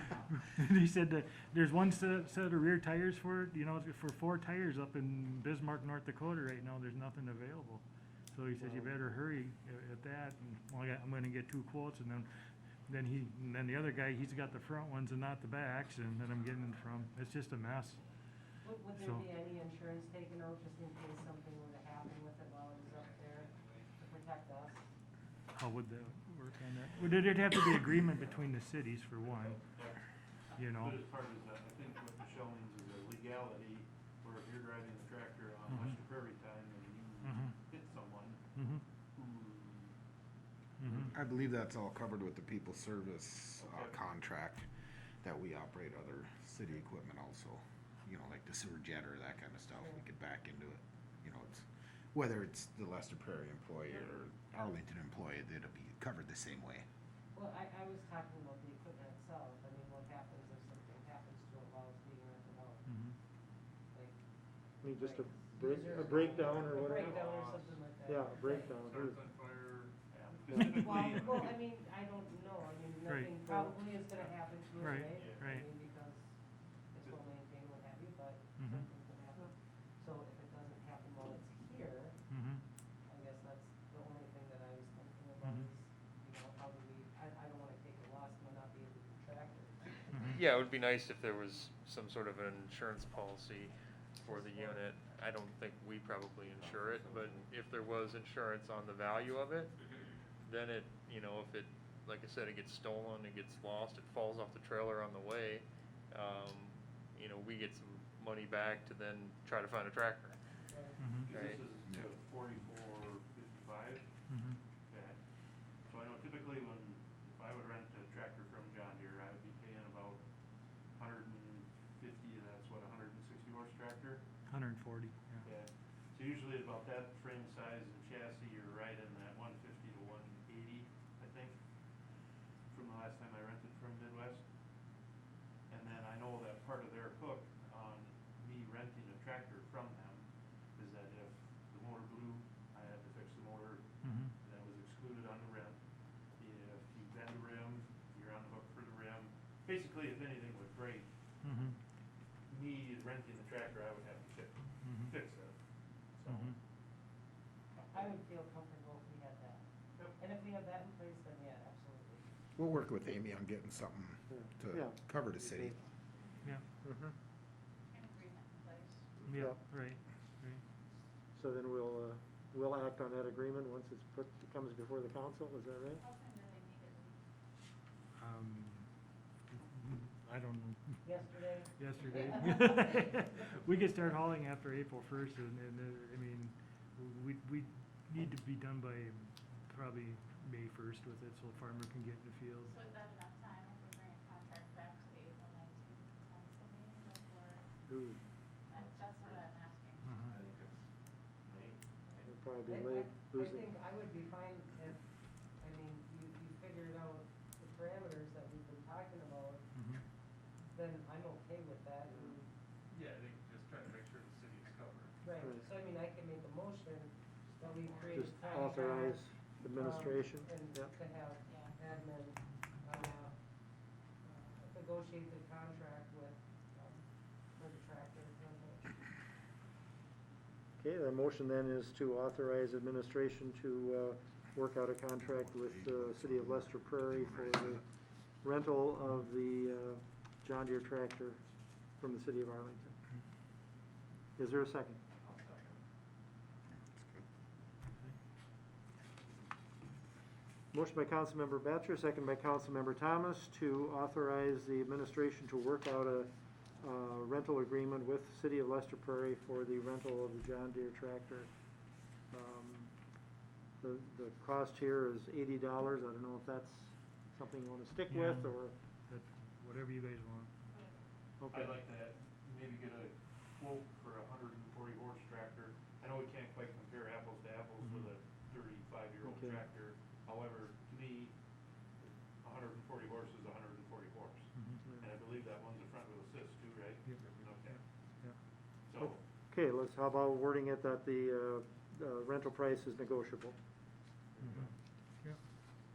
And he said that there's one set, set of rear tires for, it, you know, for four tires up in Bismarck, North Dakota right now, there's nothing available. So he says you Wow. better hurry a- at that, and well, I got- I'm gonna get two quotes, and then, then he, and then the other guy, he's got the front ones and not the backs, and then I'm getting from, it's just a mess. Would, would So- there be any insurance taken out just in case something were to happen with it while it was up there to protect us? How would that work on that? Would it, it'd have to be agreement between the cities for one, you know? But as part of that, I think what Michelle means is a legality, where if you're driving the tractor on Mhm. Western Prairie time and you Mhm. hit someone Mm-hmm, who, mm-hmm. I believe that's all covered with the people service uh, Okay. contract that we operate other city equipment also. You know, like the sewer jetter, that kind of stuff, we could back into it. You know, it's, whether it's the Lester Prairie employee or Arlington employee, that'll be covered the same way. Well, I, I was talking about the equipment itself, I mean, what happens if something happens to it while it's being rented out, Mm-hmm. like. I mean, just a like break, scissors a breakdown a or whatever. breakdown or something like that. Yeah, a breakdown. Starts on fire. yeah, because typically. Well, well, I mean, I don't know, I mean, Right. nothing probably is gonna happen to it, Right, right? right. I mean, because it's well maintained, what have you, but Mhm. something could happen. So if it doesn't happen while it's here, Mm-hmm, I guess that's the only thing that I was thinking about Mhm. is, you know, how do we, I, I don't wanna take a loss and not be able to track it. mm-hmm. Yeah, it would be nice if there was some sort of an insurance policy for the unit. I don't think we probably insure it, but if there was insurance on the value of it, then it, you know, if it, like I said, it gets stolen, it gets lost, it falls off the trailer on the way, um, you know, we get some money back to then try to find a tractor. Mm-hmm, This Right. is Yeah. the forty-four fifty-five, mm-hmm. that, so I know typically when, if I would rent a tractor from John Deere, I would be paying about hundred and fifty, and that's what, a hundred and sixty horse tractor? Hundred and forty, yeah. Yeah, so usually about that frame size and chassis, you're right in that one fifty to one eighty, I think, from the last time I rented from Midwest. And then I know that part of their hook on me renting a tractor from them is that if the motor blew, I had to fix the motor, Mm-hmm, that was excluded on the rim. If you bend the rim, you're on the hook for the rim. Basically, if anything would break, mm-hmm, me renting the tractor, I would have to fix, mm-hmm, fix it, so. mm-hmm. I would feel comfortable if we had that. Yep. And if we have that in place, then yeah, absolutely. We'll work with Amy on getting something to Yeah. cover the city. Yeah, Mhm. An agreement in place. yeah, Yeah. right, right. So then we'll, uh, we'll act on that agreement once it's put, it comes before the council, is that right? How soon do they need it? Um, I don't know, Yesterday, yesterday. We could start hauling after April first and, and, uh, I mean, we, we need to be done by probably May first with it so the farmer can get in the field. So is that enough time if we bring a contract back to the April nineteenth council meeting before, Oh. Ooh, that's just what I'm asking. Uh-huh. I think it's May. It'll I, probably be I, late, I think losing, I would be fine if, I mean, you, you figured out the parameters that we've been talking about, Mhm. then I'm okay with that. and- Yeah, I think just trying to make sure the city is covered. Right, Right. so I mean, I can make a motion that we create just a contract. authorize um, administration, And to yep. have Yeah. admin, uh, uh, negotiate the contract with, um, for the tractor, rental. Okay, the motion then is to authorize administration to, uh, work out a contract with the city of Lester Prairie for the rental of the, uh, John Deere tractor from the city of Arlington. Is there a second? Motion by Councilmember Batchor, second by Councilmember Thomas, to authorize the administration to work out a uh, rental agreement with City of Lester Prairie for the rental of the John Deere tractor. Um, The, the cost here is eighty dollars, I don't know if that's something you wanna stick with, Yeah. or, That, mm-hmm. whatever you guys want. okay. I'd like to maybe get a quote for a hundred and forty horse tractor. I know we can't quite compare apples to apples with a thirty-five year old Okay. tractor. However, to me, a hundred and forty horse is a hundred and forty horse. Mhm. And I believe that one's a front wheel assist too, right? Yep. Okay. Yep. So, Okay, let's, how about wording it that the uh, uh, rental price is negotiable? Mm-hmm.